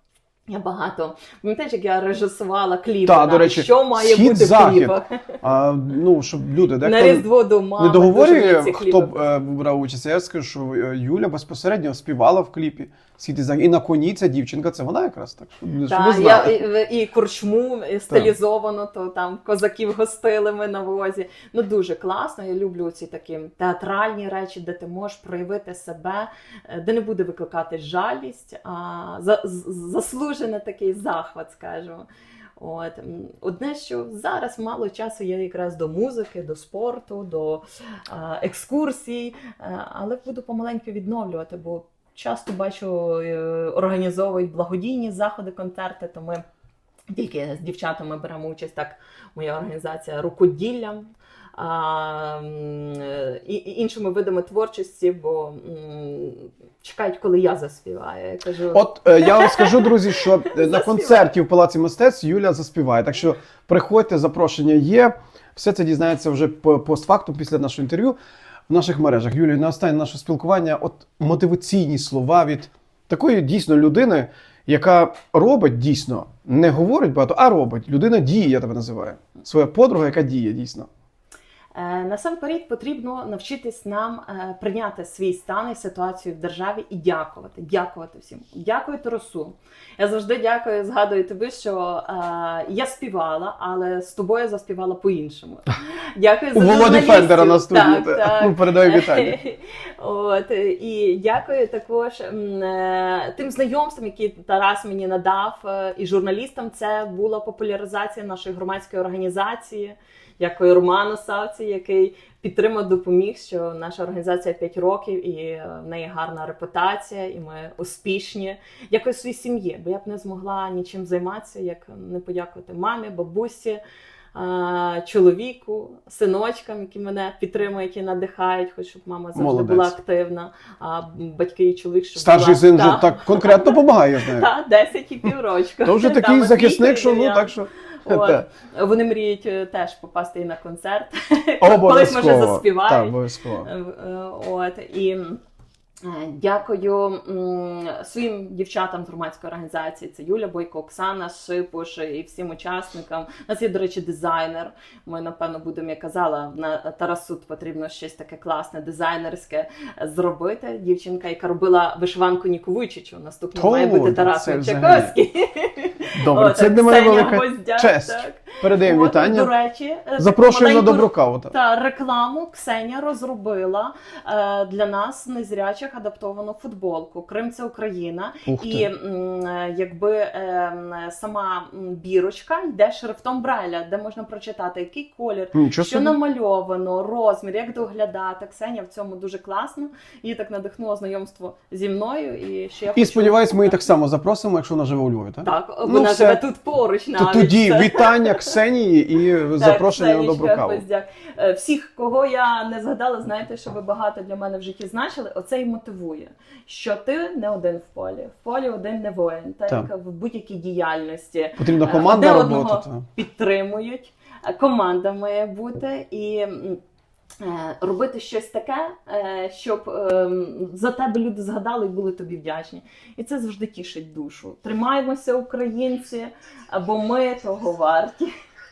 Я багато пам'ятаєш, як я режисувала кліпи, Та, на до речі, що має бути в кліпах. А, ну, щоб люди, На Різдво до мами. не договорює, хто б е, брав участь. Я скажу, що е, Юля безпосередньо співала в кліпі. «Схід і захід». І на коні ця дівчинка, це вона якраз так. Щоб, щоб я і, і курчму і стилізовано, то там козаків гостили ми на возі. Ну дуже класно. Я люблю ці такі театральні речі, де ти можеш проявити себе, е, де не буде викликати жалість, а за, з- заслужений такий захват, скажімо. От одне, що зараз мало часу є якраз до музики, до спорту, до а, екскурсій, е, але буду помаленьку відновлювати, бо часто бачу, е, організовують благодійні заходи, концерти, то ми Тільки з дівчатами беремо участь так. Моя організація рукоділлям. А, і, і іншими видами творчості, бо м, чекають, коли я заспіваю. Я кажу, От е, я вам скажу, друзі, що е, на концерті в Палаці мистецтв Юля заспіває. Так що приходьте, запрошення є. Все це дізнається вже по- постфактум після нашого інтерв'ю в наших мережах. Юлія, на останнє наше спілкування, от мотиваційні слова від такої дійсно людини, яка робить дійсно, не говорить багато, а робить. Людина діє, я тебе називаю. Своя подруга, яка діє дійсно. Е, Насамперед потрібно навчитись нам е, прийняти свій стан і ситуацію в державі і дякувати. Дякувати всім. Дякую Тарасу. Я завжди дякую, згадую тобі, що е, я співала, але з тобою заспівала по-іншому. Дякую за Володі журналістів. Фендера на студії. Так, так. Передаю вітання. От і дякую також е, тим знайомствам, які Тарас мені надав, і журналістам. Це була популяризація нашої громадської організації. Дякую Роману Савці, який підтримав, допоміг, що наша організація 5 років і е, в неї гарна репутація, і ми успішні. Дякую своїй сім'ї, бо я б не змогла нічим займатися, як не подякувати мамі, бабусі. Чоловіку, синочкам, які мене підтримують і надихають, хоч щоб мама завжди Молодець. була активна, а батьки і чоловік, щоб Старший була, син вже так конкретно допомагає, я знаю. та, 10 і піврочка. То вже такий захисник, що ну так що. От. Вони мріють е, теж попасти і на концерт. Колись може Так, заспівають. обов'язково. Е, е, От і дякую своїм дівчатам з громадської організації. Це Юля Бойко, Оксана Шипуш і всім учасникам. У нас є, до речі, дизайнер. Ми напевно будемо, я казала, на Тарасу потрібно щось таке класне, дизайнерське зробити. Дівчинка, яка робила вишиванку Ніку Вуйчичу. Наступний То, має бути Тарас взагалі. Чайковський. Добре, От, це для мене велика честь. так. Передаємо От, До вітання. речі, е, Запрошую на добру каву. та рекламу Ксенія розробила е, для нас незрячих адаптовану футболку. Крим це Україна. Ух. І е, якби е, сама бірочка йде шрифтом Брайля, де можна прочитати, який колір. Нічого Що собі. намальовано, розмір, як доглядати. Ксенія в цьому дуже класно. Її так надихнуло знайомство зі мною. І ще я І хочу- сподіваюсь, ми її так само запросимо, якщо вона живе у Львові, так? Так, Ну, вона все. живе тут поруч То навіть. тоді вітання Ксенії і Так, запрошення на добру каву. Е, Всіх, кого я не згадала, знаєте, що ви багато для мене в житті значили. Оце і мотивує, що ти не один в полі. В полі один не воїн. Так, Так. в будь-якій діяльності Потрібна Е, команда роботи. одного та. підтримують. Е, Команда має бути і. е, Робити щось таке, щоб за тебе люди згадали і були тобі вдячні. І це завжди тішить душу. Тримаємося, українці, бо ми того варті.